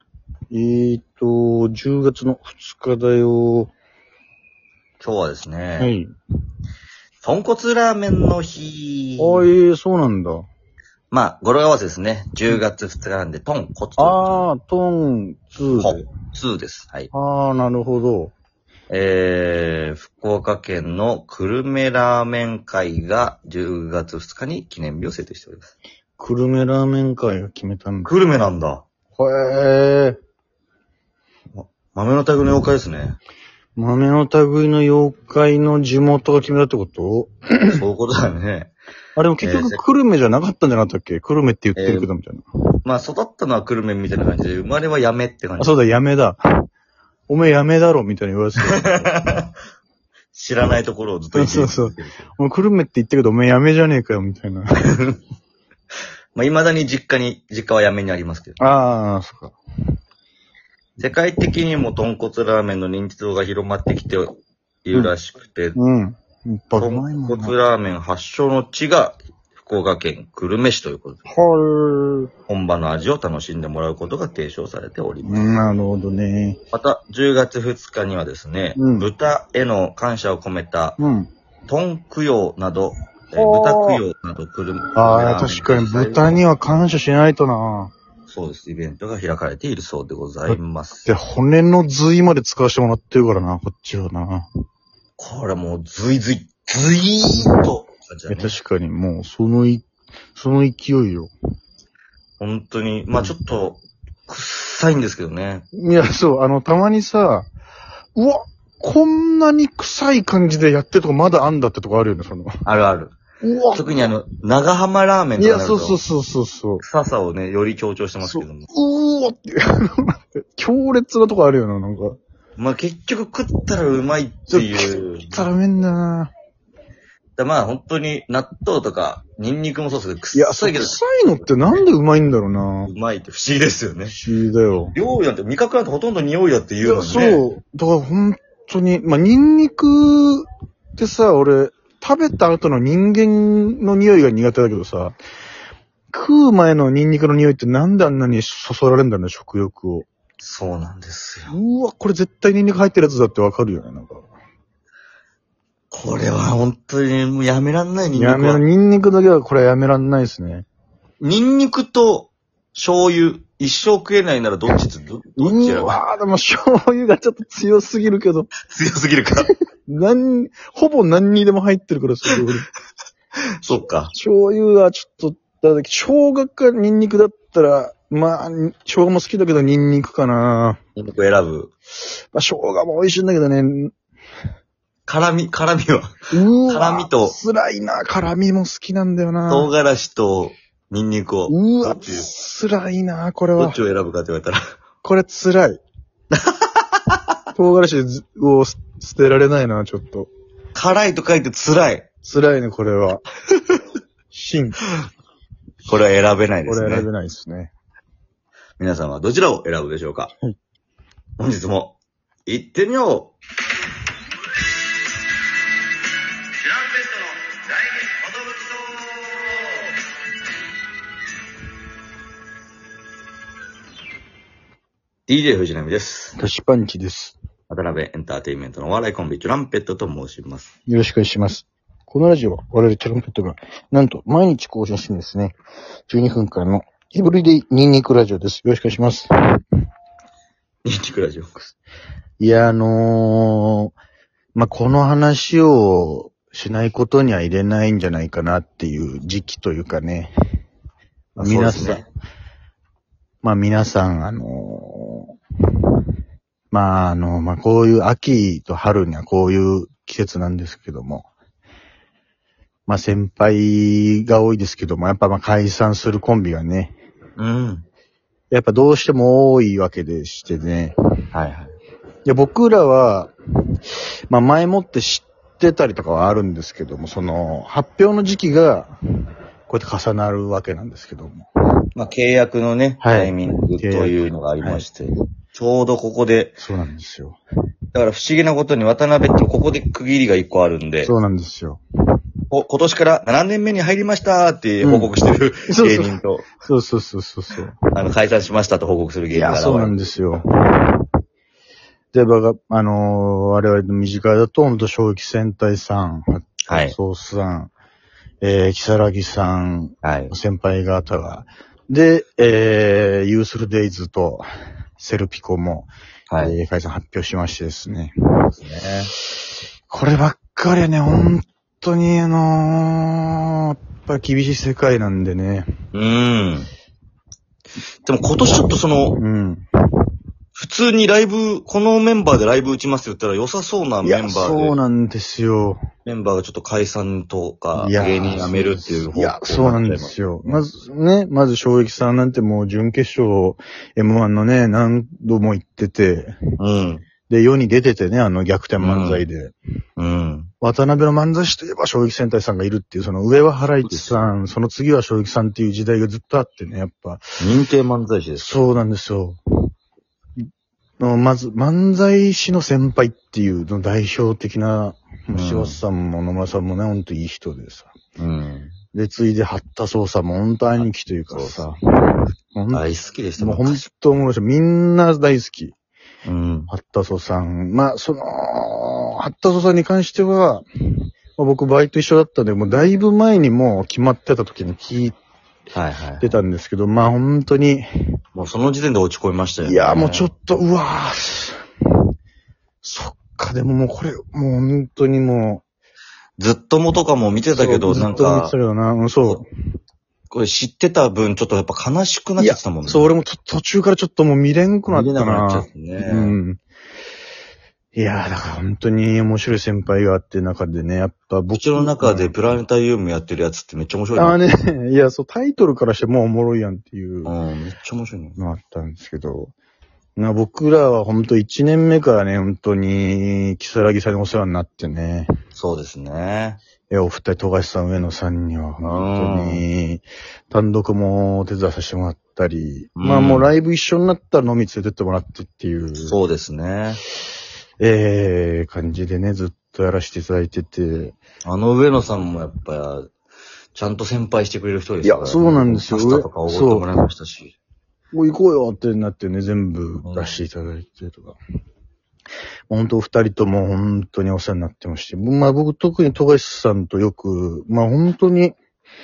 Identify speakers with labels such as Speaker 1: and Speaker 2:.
Speaker 1: えーと、10月の2日だよ。
Speaker 2: 今日はですね、
Speaker 1: はい。
Speaker 2: 豚骨ラーメンの日。
Speaker 1: ああ、ええそうなんだ。
Speaker 2: まあ、語呂合わせですね。10月2日なんで、豚骨。
Speaker 1: ああ、トン、ツーで。
Speaker 2: 2です。はい。
Speaker 1: ああ、なるほど。
Speaker 2: えー、福岡県の久留米ラーメン会が10月2日に記念日を制定しております。
Speaker 1: 久留米ラーメン会が決めたんだ。
Speaker 2: 久留米なんだ。
Speaker 1: へえ。
Speaker 2: 豆のタグの妖怪です ね。
Speaker 1: 豆の類の妖怪の地元が決めたってこと
Speaker 2: そういうことだね。
Speaker 1: あ、でも結
Speaker 2: えー
Speaker 1: 局久留米じゃなかったんじゃなかったっけ久留米って言ってるけどみたいな。
Speaker 2: まあ、育ったのは久留米みたいな感じで、生まれはやめって感
Speaker 1: あ、
Speaker 2: じ。
Speaker 1: そうだ、やめだ。おめえやめだろ、みたいな言 われてた。
Speaker 2: 知らないところをずっと
Speaker 1: そうそう。お前久留米って言ったけど、おめえやめじゃねえかよ、みたいな。
Speaker 2: まあ、未だに実家に、実家はやめにありますけど。
Speaker 1: ああ、そっか。
Speaker 2: 世界的にも豚骨ラーメンの認知度が広まってきているらしくて、
Speaker 1: うん。いっぱい
Speaker 2: 豚
Speaker 1: うまいもんな。
Speaker 2: 骨ラーメン発祥の地が福岡県久留米市ということで、
Speaker 1: は
Speaker 2: 本場の味を楽しんでもらうことが提唱されております。
Speaker 1: い。なるほどね。
Speaker 2: また、10月2日にはですね、
Speaker 1: うん
Speaker 2: 豚への感謝を込めた、
Speaker 1: うん。
Speaker 2: 豚供養など、えー
Speaker 1: ほ
Speaker 2: 豚
Speaker 1: ー
Speaker 2: 供養など、久留米
Speaker 1: ああ、確かに豚には感謝しないとな。
Speaker 2: そうです。イベントが開かれているそうでございます
Speaker 1: で、。骨の髄まで使わせてもらってるからな、こっちはな。
Speaker 2: これもう、ずいずい、ずいーっと感じだ
Speaker 1: え
Speaker 2: ね。
Speaker 1: 確かにもう、そのい、その勢いよ。
Speaker 2: 本当に、まあちょっと、臭いんですけどね。
Speaker 1: いや、そう、あの、たまにさ、うわ、こんなに臭い感じでやってるとこまだあんだってとこあるよね、その。
Speaker 2: あるある。
Speaker 1: うわ
Speaker 2: 特にあの、長浜ラーメン
Speaker 1: い
Speaker 2: とか
Speaker 1: や、
Speaker 2: なる
Speaker 1: そうそ
Speaker 2: と
Speaker 1: う、そうそうそう。
Speaker 2: 臭さをね、より強調してます
Speaker 1: そう
Speaker 2: けども。
Speaker 1: うおーって、 強烈なとこあるよな、なんか。
Speaker 2: まあ結局食ったらうまいっていう。
Speaker 1: ダメんだな。
Speaker 2: だまあ本当に納豆とか、ニンニクもそうですけど、
Speaker 1: いや、
Speaker 2: 臭
Speaker 1: 臭
Speaker 2: いけど、
Speaker 1: いのってなんでうまいんだろうな。
Speaker 2: うまいって不思議ですよね。
Speaker 1: 不思議だよ。
Speaker 2: 料理なんて味覚なんてほとんど匂いだって
Speaker 1: い
Speaker 2: 言うの
Speaker 1: や、
Speaker 2: にね。
Speaker 1: そう。だから本当に、まあ、ニンニクってさ、俺、食べた後の人間の匂いが苦手だけどさ、食う前のニンニクの匂いってなんであんなにそそられるんだろうね、食欲を。
Speaker 2: そうなんですよ。
Speaker 1: うわ、これ絶対ニンニク入ってるやつだってわかるよね、なんか。
Speaker 2: これは本当にもうやめらんないニンニ
Speaker 1: や
Speaker 2: ク
Speaker 1: め
Speaker 2: は。
Speaker 1: ニンニクだけはこれやめらんないですね。
Speaker 2: ニンニクと醤油、一生食えないならどっちつ、どどっちや
Speaker 1: う
Speaker 2: ろう
Speaker 1: わ、でも醤油がちょっと強すぎるけど、
Speaker 2: 強すぎる か。
Speaker 1: なん、ほぼ何にでも入ってるから、それ。俺
Speaker 2: そっか。
Speaker 1: 醤油はちょっと、だって生姜かニンニクだったら、まあ、生姜も好きだけどニンニクかな。
Speaker 2: 僕選ぶ。
Speaker 1: まあ、生姜も美味しいんだけどね。
Speaker 2: 辛味、辛味は、
Speaker 1: うわ
Speaker 2: 辛味と
Speaker 1: 辛いな。辛味も好きなんだよ
Speaker 2: 唐
Speaker 1: な。
Speaker 2: 辛子とニンニクを、
Speaker 1: うわ
Speaker 2: どっ、ち
Speaker 1: 辛いな、これ
Speaker 2: どっ
Speaker 1: は。
Speaker 2: ちを選ぶかって言われたら、
Speaker 1: これ辛い。唐辛子ずを捨捨てられないな、ちょっと。
Speaker 2: 辛いと書いて辛い。
Speaker 1: 辛いね、これは。芯、こ
Speaker 2: これは選べないです
Speaker 1: れ選
Speaker 2: ね。
Speaker 1: べないですね。
Speaker 2: 皆さんはどちらを選ぶでしょうか、
Speaker 1: はい
Speaker 2: 本日も、行ってみようランペットの第二 DJ 藤波です。
Speaker 1: 菓子パンチです。
Speaker 2: 渡辺エンターテインメントのお笑いコンビ、トランペットと申します。
Speaker 1: よろしくお願いします。このラジオは我々トランペットが、なんと毎日更新してるんですね。12分間のエブリデイニンニクラジオです。よろしくお願いします。
Speaker 2: ニンニクラジオ。
Speaker 1: いや、あのー、まあ、この話をしないことには入れないんじゃないかなっていう時期というかね。まあ皆
Speaker 2: そう
Speaker 1: さ
Speaker 2: です
Speaker 1: ん、
Speaker 2: ね
Speaker 1: まあ皆さん、あのーまああの、まあこういう秋と春にはこういう季節なんですけども、まあ先輩が多いですけども、やっぱまあ解散するコンビがね、
Speaker 2: うん。
Speaker 1: やっぱどうしても多いわけでしてね、
Speaker 2: はいはい。
Speaker 1: いや僕らは、まあ前もって知ってたりとかはあるんですけども、その発表の時期が、こうやって重なるわけなんですけども。
Speaker 2: まあ、契約のね、
Speaker 1: はい
Speaker 2: タイミングというのがありまして、ちょうどここで、
Speaker 1: そうなんですよ。
Speaker 2: だから不思議なことに渡辺ってここで区切りが一個あるんで、
Speaker 1: そうなんですよ。
Speaker 2: こ今年から7年目に入りましたって報告してる、
Speaker 1: うん そうそう
Speaker 2: 芸人と、
Speaker 1: そうそうそうそうそう。
Speaker 2: あの、解散しましたと報告する芸
Speaker 1: い
Speaker 2: 人が
Speaker 1: や、
Speaker 2: 現
Speaker 1: そう
Speaker 2: れ
Speaker 1: な
Speaker 2: る
Speaker 1: んですよ。で、ばが、あのー我々の身近だと、ほんと、正気戦隊さん、
Speaker 2: はい。
Speaker 1: ソースさん、えー、木更木さん、
Speaker 2: はい。
Speaker 1: 先輩方が、で、えー、ユースルデイズと、セルピコも、
Speaker 2: はい。
Speaker 1: えー解散発表しましてですね。
Speaker 2: そうです
Speaker 1: こればっかりはね、本当に、あのー、やっぱ厳しい世界なんでね。
Speaker 2: ね。うん。でも今年ちょっとその、
Speaker 1: うん。
Speaker 2: 普通にライブ、このメンバーでライブ打ちますって言ったら良さそうないメンバ
Speaker 1: や、
Speaker 2: ー
Speaker 1: そ
Speaker 2: で
Speaker 1: う、なんですよ。
Speaker 2: メンバーがちょっと解散とか、
Speaker 1: いやー
Speaker 2: 芸人辞めるっていう方向
Speaker 1: いや、そうなんですよ。まずね、まず衝撃さんなんてもう準決勝、M1 のね、何度も行ってて、
Speaker 2: うん。
Speaker 1: で、世に出ててね、あの逆転漫才で。
Speaker 2: うん。
Speaker 1: 渡辺の漫才師といえば衝撃戦隊さんがいるっていう、その上は原市さん、その次は衝撃さんっていう時代がずっとあってね、やっぱ。
Speaker 2: 認定漫才師です。
Speaker 1: そうなんですよ。のまず、漫才師の先輩っていうの代表的な、
Speaker 2: うん
Speaker 1: 柴田さんも野村さんもね、ほんといい人でさ。
Speaker 2: うん。
Speaker 1: で、ついで、八田捜査も本当兄貴というかさ、ほん
Speaker 2: 大好きでした
Speaker 1: もう本当面白い。みんな大好き。
Speaker 2: うん。
Speaker 1: 八田祖さん。まあ、その、八田祖さんに関しては、まあ僕バイト一緒だったんで、もうだいぶ前にもう決まってた時に聞い
Speaker 2: はいはい。
Speaker 1: てたんですけど、まあ本当に、
Speaker 2: もうその時点で落ち込みましたよ、ね。
Speaker 1: いや、もうちょ
Speaker 2: っ
Speaker 1: っと、うわぁ、そっか、でももうこれ、もう本当にも
Speaker 2: ずっともとかも見て
Speaker 1: う、
Speaker 2: たけど、
Speaker 1: ず
Speaker 2: な
Speaker 1: っ
Speaker 2: ん
Speaker 1: と見て
Speaker 2: か
Speaker 1: たけ、どな、うん、そう。
Speaker 2: これ知ってた分、ちょっとやっぱ悲しくなっちゃってたもんね。
Speaker 1: そう、
Speaker 2: う、
Speaker 1: 俺もちょ途中からちょっともう見れんくなった
Speaker 2: 見れなくなっちゃ
Speaker 1: な
Speaker 2: ってね。
Speaker 1: うん。いやー、だから本当に面白い先輩があって中でね、やっぱ僕
Speaker 2: 僕の中でプラネタリウムやってるやつってめっちゃ面白い
Speaker 1: ああ
Speaker 2: な。
Speaker 1: ね、い や、そう、タイトルからしてもうおもろいやんっていうの
Speaker 2: うん、めっちゃ面白いな。
Speaker 1: あったんですけど、な僕らは本当1年目からね、本当に、木更木さんにお世話になってね、
Speaker 2: そうですね。
Speaker 1: えお二人、富樫さん、上野さんには、本当に、単独もお手伝いさせてもらったり、
Speaker 2: うん
Speaker 1: まあもうライブ一緒になったら飲み連れてってもらってっていう、
Speaker 2: そうですね。
Speaker 1: ええ感じでね、ずっとやらせていただいてて、
Speaker 2: あの上野さんもやっぱ、ちゃんと先輩してくれる人ですから、
Speaker 1: いやそうなんですよ
Speaker 2: パスタとかおごってもらいましたし。
Speaker 1: もう行こうよってなってね、全部出していただいてとか。本当、お二人とも本当にお世話になってまして。まあ僕特に富樫さんとよく、まあ本当に、